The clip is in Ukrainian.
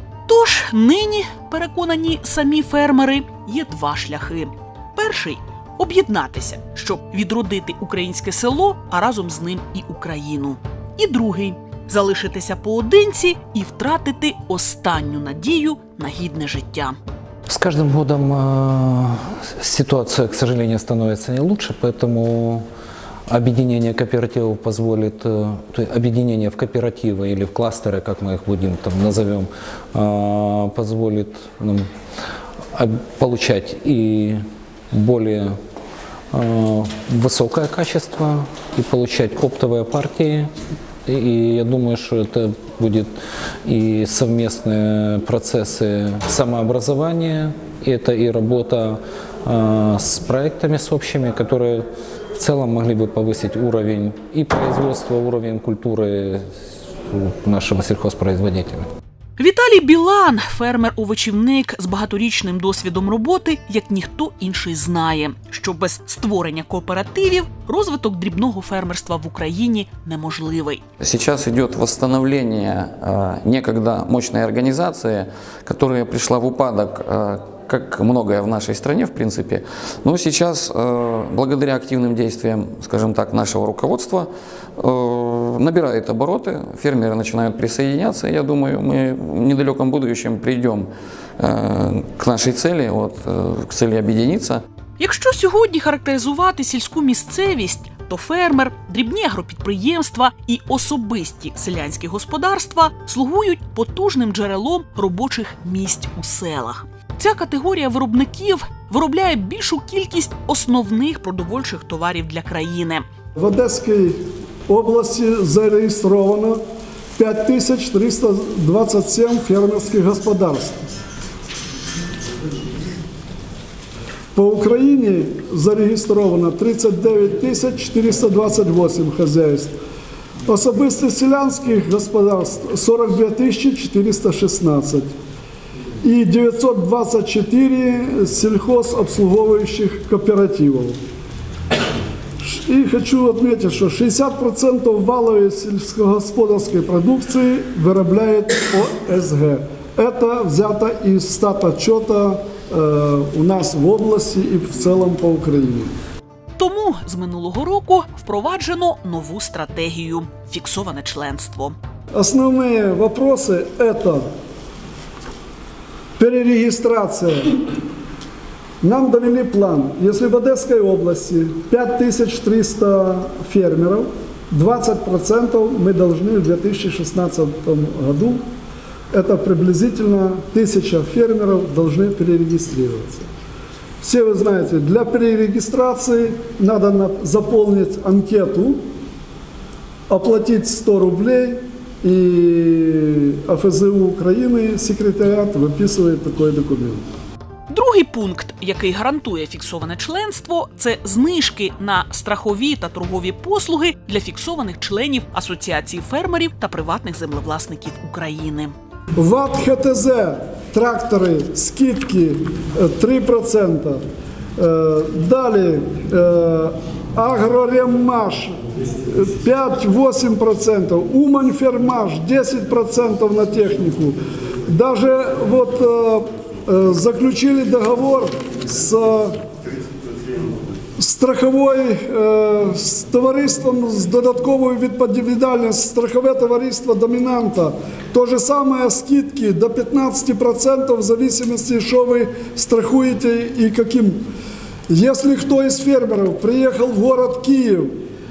Тож нині переконані самі фермери є два шляхи. Перший об'єднатися, щоб відродити українське село, а разом з ним і Україну. І другий залишитися поодинці і втратити останню надію на гідне життя. З кожним годом е, ситуація, к сожалению, становится не лучше, поэтому объединение кооперативов позволит, э, то есть объединение в кооперативы или в кластеры, как мы их будем там назовем, э, позволит нам получать и более э, высокое качество и получать оптовые партии. И, и я думаю, что это будет и совместные процессы самообразования, и это и работа э, с проектами с общими, которые в целом могли бы повысить уровень и производства, уровень культуры нашего сельхозпроизводителя. Віталій Білан, фермер-овочівник з багаторічним досвідом роботи, як ніхто інший знає, що без створення кооперативів розвиток дрібного фермерства в Україні неможливий. Зараз йде відновлення некогда мощної організації, яка прийшла в упадок. як многое в нашій стране, в принципі. Но сейчас, благодаря активним действиям, скажем так, нашого руководства, Э, набирает обороты, фермеры начинают присоединяться. Я думаю, мы в недалеком будущем придем э, к нашей цели, вот, э, к цели объединиться. Якщо сьогодні характеризувати сільську місцевість, то фермер, дрібні агропідприємства і особисті селянські господарства слугують потужним джерелом робочих місць у селах. Ця категорія виробників виробляє більшу кількість основних продовольчих товарів для країни. В Одеській області зареєстровано 5327 фермерських господарств. По Україні зареєстровано 39 428 хазяйств. особистих селянських господарств 42 тисячі 416 і 924 сельхозобслуговуючих кооперативов. І хочу отметить, що 60% валовой сільськогосподарської продукції вырабатывает ОСГ. Это взято із статотчета э, е, у нас в області і в цілому по Україні. Тому з минулого року впроваджено нову стратегію фіксоване членство. Основні питання – це перерегістрація Нам довели план. Если в Одесской области 5300 фермеров, 20% мы должны в 2016 году, это приблизительно 1000 фермеров должны перерегистрироваться. Все вы знаете, для перерегистрации надо на- заполнить анкету, оплатить 100 рублей, и АФЗУ Украины, секретариат, выписывает такой документ. Другий пункт, який гарантує фіксоване членство, це знижки на страхові та торгові послуги для фіксованих членів асоціації фермерів та приватних землевласників України. ВАТ ХТЗ, трактори, скидки е, 3%. Е, далі е, агроремаш 5-8%, умань фермаш 10% на техніку. Даже заключили договор с страховой е, з товариством з додатковою відповідальністю, страхове товариство домінанта. То же самое скидки до 15% в зависимости, что вы страхуете и каким. Если кто из фермеров приехал в город Киев